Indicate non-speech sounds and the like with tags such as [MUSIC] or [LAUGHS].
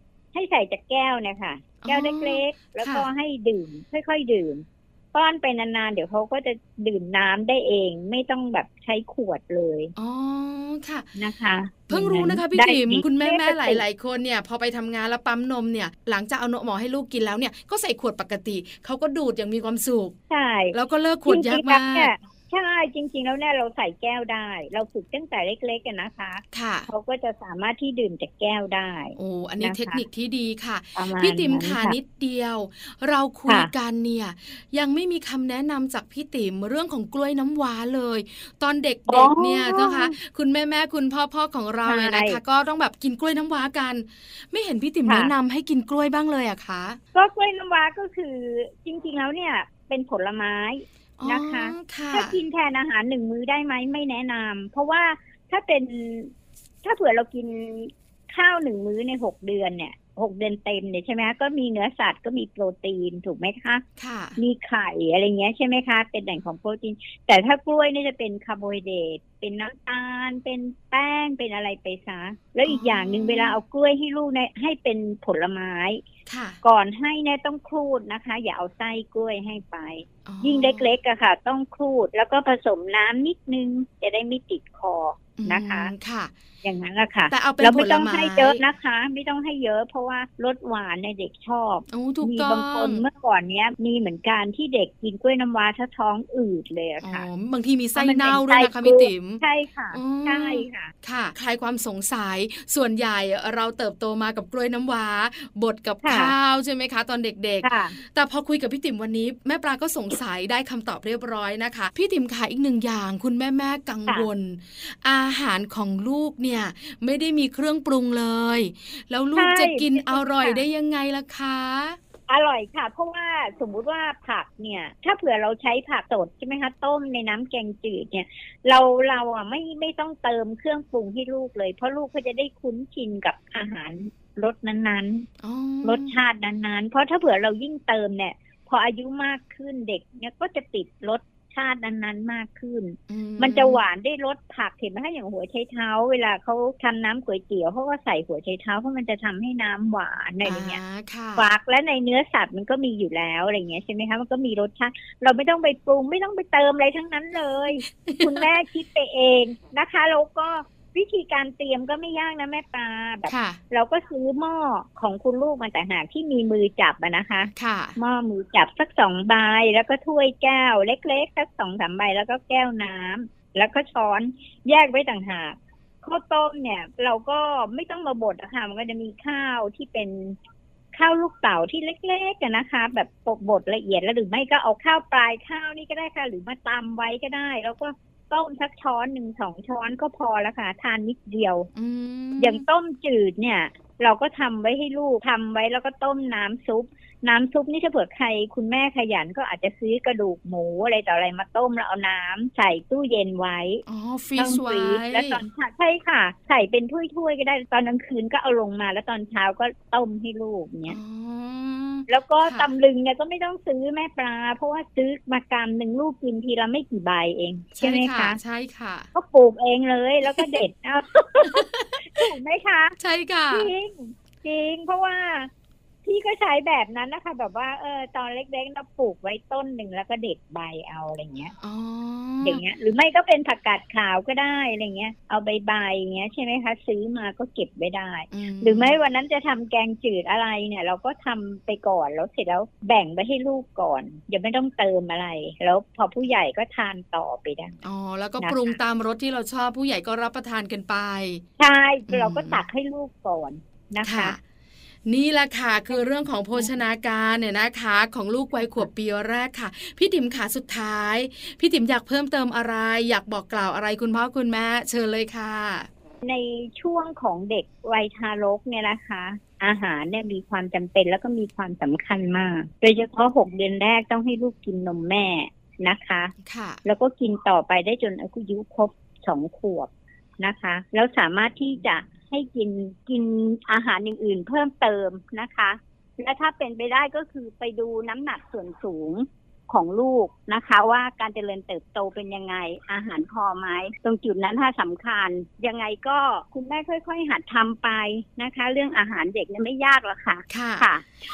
ให้ใส่จากแก้วเนี่ยค่ะ แก้วเล็กๆ แล้วก็ ค่ะ ให้ดื่ม ค่อยๆดื่ม ป้อนไปนานๆ เดี๋ยวเขาก็จะดื่มน้ำได้เอง ไม่ต้องแบบใช้ขวดเลย อ๋อค่ะ นะคะ เพิ่งรู้นะคะพี่ ได้ ติ๋ม อีก คุณแม่แม่ ได้ปก ห ติ ลาย ๆ คนเนี่ยพอไปทำงานแล้วปั๊มนมเนี่ย หลังจากเอานมหมอให้ลูกกินแล้วเนี่ยก็ใส่ขวดปกติเขาก็ดูดอย่างมีความสุข ใช่ แล้วก็เลิกขวดยากมา จริงกๆแล้วเนี่ยใช่จริง ๆ แล้วเนี่ยเราใส่แก้วได้ เราฝึกตั้งแต่เล็กๆกันนะคะ ค่ะ เขาก็จะสามารถที่ดื่มจากแก้วได้ โอ้อันนี้เทคนิคที่ดีค่ะ ประมาณ พี่ติ๋ม นั้น ขา ค่ะ นิดเดียว เราคุย ค่ะ กันเนี่ย ยังไม่มีคำแนะนำจากพี่ติ๋มเรื่องของกล้วยน้ำว้าเลย ตอนเด็กๆเนี่ยนะคะ คุณแม่แม่ๆคุณพ่อพ่อๆของเราเนี่ยนะคะ ก็ต้องแบบกินกล้วยน้ำว้ากัน ไม่เห็นพี่ติ๋มแนะนำให้กินกล้วยบ้างเลยอะคะ ก็กล้วยน้ำว้าก็คือจริง ๆ แล้วเนี่ยเป็นผลไม้ นะคะ อ๋อค่ะ ถ้ากินแทนอาหารหนึ่งมื้อได้ไหมไม่แนะนำเพราะว่าถ้าเป็นถ้าเผื่อเรากินข้าวหนึ่งมื้อในหกเดือนเนี่ยหกเดือนเต็มเนี่ยใช่ไหมคะก็มีเนื้อสัตว์ก็มีโปรตีนถูกไหมคะ ค่ะ มีไข่อะไรเงี้ยใช่ไหมคะ เป็นแหล่งของโปรตีน แต่ถ้ากล้วยเนี่ยจะเป็นคาร์โบไฮเดรตเป็นน้ำตาล เป็นแป้งเป็นอะไรไปซะ แล้วอีก อ๋อ อ อ ย่างหนึ่งเวลาเอากล้วยให้ลูกเนี่ยให้เป็นผลไม้ ค่ะ ก่อนให้เนี่ยต้องครูดนะคะ อย่าเอาไส้กล้วยให้ไป อ๋อ ยิ่งเล็กๆอะค่ะ ต้องครูดแล้วก็ผสมน้ำนิดนึง จะได้ไม่ติดคอ นะคะ อืมค่ะ อย่างนั้นแหละค่ะ แต่เอาเป็น แล้ว ผ ไม่ ล ต้อง ไม้ ให้เยอะนะคะ ไม่ต้องให้เยอะ เพราะว่ารสหวานเนี่ยเด็กชอบ โอ้ถูก มี ต้อง บางคนเมื่อก่อนเนี้ยมีเหมือนกันที่เด็กกินกล้วยน้ำว้าถ้าท้องอืดเลยอะ อ๋อ ค่ะ บางทีมีไส้ เพราะมันเป็น เน่าด้วยนะ ไส้ คะ กล้วย พี่ติ๋ม ใช่ค่ะ อืม ใช่ค่ะ ค่ะคลายความสงสัยส่วนใหญ่เราเติบโตมากับกล้วยน้ำว้าบดกับ ค่ะ ข้าวใช่ไหมคะ ตอนเด็ก ค่ะ ๆ แต่พอคุยกับพี่ติ๋มวันนี้แม่ปลาก็สงสัยได้คำตอบเรียบร้อยนะคะ พี่ติ๋มค่ะอีกหนึ่งอย่างคุณแม่แม่ๆกังวล อาหารของลูกเนี่ย ไม่ได้มีเครื่องปรุงเลย แล้วลูก ใช่ จะกิน ใช่ค่ะ อร่อยได้ยังไงล่ะคะ อร่อยค่ะ เพราะว่าสมมุติว่าผักเนี่ย ถ้าเผื่อเราใช้ผักสดใช่ไหมคะต้มในน้ำแกงจืดเนี่ย เราเราอ่ะไม่ไม่ต้องเติมเครื่องปรุงให้ลูกเลย เพราะลูกเขาจะได้คุ้นชินกับอาหารรสนั้น อ๋อ ๆ รสชาตินั้นๆ เพราะถ้าเผื่อเรายิ่งเติมเนี่ย พออายุมากขึ้นเด็กเนี่ยก็จะติดรสชาตินั้นๆมากขึ้น อื มันจะหวานได้รสผักเห็นไหมคะอย่างหัวไชเท้า เวลาเขาทำน้ำก๋วยเตี๋ยวเขาก็ใส่หัวไชเท้าเพราะมันจะทำให้น้ำหวานอะไรอย่างเงี้ย าค่ะ ฟักและในเนื้อสัตว์มันก็มีอยู่แล้วอะไรอย่างเงี้ยใช่ไหมคะมันก็มีรสชาติเราไม่ต้องไปปรุงไม่ต้องไปเติมอะไรทั้งนั้นเลย [LAUGHS] คุณแม่คิดไปเองนะคะแล้วก็วิธีการเตรียมก็ไม่ยากนะแม่ปลาแบบ ค่ะ เราก็ซื้อหม้อของคุณลูกมาแต่างหากที่มีมือจับอะนะคะ ค่ะ หม้อมือจับสักสองใบแล้วก็ถ้วยแก้ว เล็กๆสักสองสามใบแล้วก็แก้วน้ำแล้วก็ช้อนแยกไว้ต่างหากข้าวต้มเนี่ย เราก็ไม่ต้องมาบดนะคะมันก็จะมีข้าวที่เป็นข้าวลูกเต๋าที่เล็กๆกันนะคะ แบบบดละเอียดแล้วหรือไม่ก็เอาข้าวปลายข้าวนี่ก็ได้ค่ะ หรือมาตำไว้ก็ได้ แล้วก็ต้มสักช้อนหนึ่งสองช้อนก็พอแล้วค่ะ ทานนิดเดียว อืม อย่างต้มจืดเนี่ย เราก็ทำไว้ให้ลูกทำไว้แล้วก็ต้มน้ำซุป น้ำซุปนี่ถ้าเผื่อใครคุณแม่ขยันก็อาจจะซื้อกระดูกหมูอะไรต่ออะไรมาต้มแล้วเอาน้ำใส่ตู้เย็นไว้ อ๋อฟรี ต้อง ซไว้ รีซแล้วตอนเช้าใช่ค่ะ ใส่เป็นถ้วยๆก็ได้ตอนกลางคืนก็เอาลงมา แล้วตอนเช้าก็ต้มให้ลูกเนี่ย อ๋อ แล้วก็ ค่ะ ตำลึงเนี่ยก็ไม่ต้องซื้อแม่ปลา เพราะว่าซื้อมากำหนึ่งลูกกินทีละไม่กี่ใบเอง ใช่ไหมคะ ใช่ค่ะ ก็ปลูกเองเลย แล้วก็เด็ดเอา ถูกไหมคะ ใช่ค่ะ จริงจริงเพราะว่าพี่ก็ใช้แบบนั้นนะคะ แบบว่าเออตอนเล็กๆเราปลูกไว้ต้นหนึ่งแล้วก็เด็ดใบเอาอะไรเงี้ย อ๋อ อย่างเงี้ย หรือไม่ก็เป็นผักกาดขาวก็ได้อะไรเงี้ย เอาใบใบอย่างเงี้ยใช่ไหมคะ ซื้อมาก็เก็บไว้ได้ ม หรือไม่วันนั้นจะทำแกงจืดอะไรเนี่ย เราก็ทำไปก่อนแล้วเสร็จแล้วแบ่งไปให้ลูกก่อนอย่าไม่ต้องเติมอะไร แล้วพอผู้ใหญ่ก็ทานต่อไปได้ อ๋อ แล้วก็ นะคะ ปรุงตามรสที่เราชอบผู้ใหญ่ก็รับประทานกันไป ใช่ อืม เราก็ตักให้ลูกก่อนนะคะ นี่แหละค่ะ คือเรื่องของโภชนาการเนี่ยนะคะ ของลูกวัยขวบปีแรกค่ะ พี่ติ๋มขาสุดท้าย พี่ติ๋มอยากเพิ่มเติมอะไร อยากบอกกล่าวอะไรคุณพ่อคุณแม่เชิญเลยค่ะ ในช่วงของเด็กวัยทารกเนี่ยนะคะ อาหารเนี่ยมีความจำเป็นแล้วก็มีความสำคัญมาก โดยเฉพาะหกเดือนแรกต้องให้ลูกกินนมแม่นะคะ ค่ะ แล้วก็กินต่อไปได้จนอายุครบสองขวบนะคะ แล้วสามารถที่จะให้กินกินอาหารอย่างอื่นเพิ่มเติมนะคะ และถ้าเป็นไปได้ก็คือไปดูน้ำหนักส่วนสูง ของลูกนะคะ ว่าการเจริญเติบโตเป็นยังไงอาหารพอไหมตรงจุดนั้นถ้าสำคัญ ยังไงก็คุณแม่ค่อยๆ หัดทำไปนะคะ เรื่องอาหารเด็กเนี่ยไม่ยากหรอกค่ะ ค่ะ ค่ะ